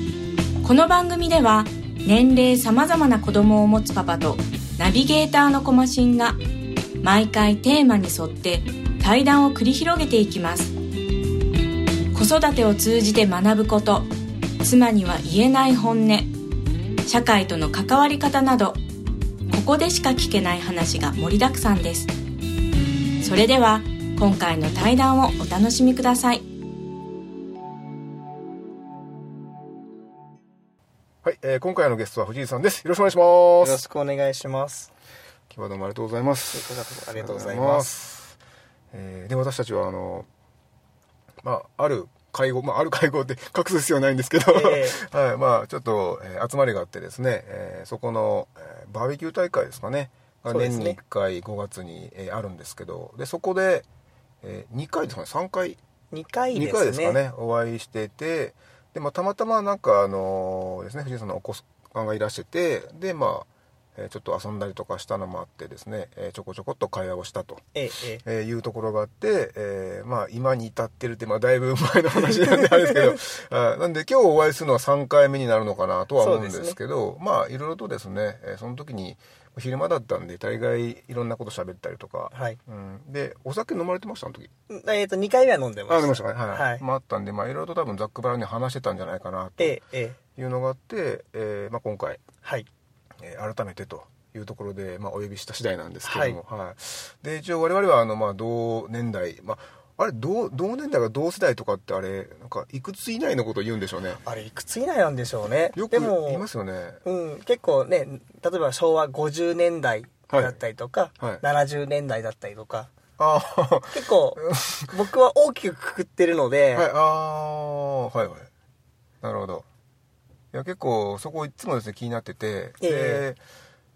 この番組では年齢さまざまな子供を持つパパとナビゲーターのコマシンが毎回テーマに沿って対談を繰り広げていきます子育てを通じて学ぶこと妻には言えない本音社会との関わり方などここでしか聞けない話が盛りだくさんですそれでは今回の対談をお楽しみくださいはい、えー今回のゲストは藤井さんです。よろしくお願いしよまろす。しくお願いします。今日はどうもありがとうございます。ありがとうございます。えーで、私たちは、あの、まあ、ある会合、まあ、ある会合って 隠す必要ないんですけど、え はい、まあ、ちょっと、えー集まりがあってですね、えーそこの、えーバーベキュー大会ですかね、がそうで年すねに1回5月に、えーあるんですけど、で、そこで、え2回ですかね、3回2回2ですね。回ですかねお会いしててで、まあ、たまたまなんかあのですね藤井さんのお子さんがいらしててでまあえーちょっと遊んだりとかしたのもあってですねえーちょこちょこっと会話をしたと。えええええーいうところがあって、えーまあ今に至ってるって、まあだいぶ前の話なんであれですけ ど、あーなんで今日お会いするのは3回目になるのかなとは思うんですけど、まあいろいろとですね、えーその時に昼間だったんで大概いろんなこと喋ったりとか、はい。うん、で、お酒飲まれてましたあの時えっと、2回目は飲んでました。ありましたかねはい、はいまあ、あったんでまあいろいろと多分ざっくばらんに話してたんじゃないかなとえいえええうのがあって、えーまあ、今回、はい。えー改めてというところで、まあ、お呼びした次第なんですけども、はいで一応我々はあの、まあ、同年代、まあ、あれ同同年代が同世代とかってあれなんかいくつ以内のことを言うんでしょうねあれ、いくつ以内なんでしょうね。よくで言いもま、すよねうん、結構ね、例えば昭和50年代だったりとか、はい70年代だったりとか、ああ結 構、僕は大きくくくってるので、はい、ああはいはいなるほどいや結構そこいつもですね気になってて、えで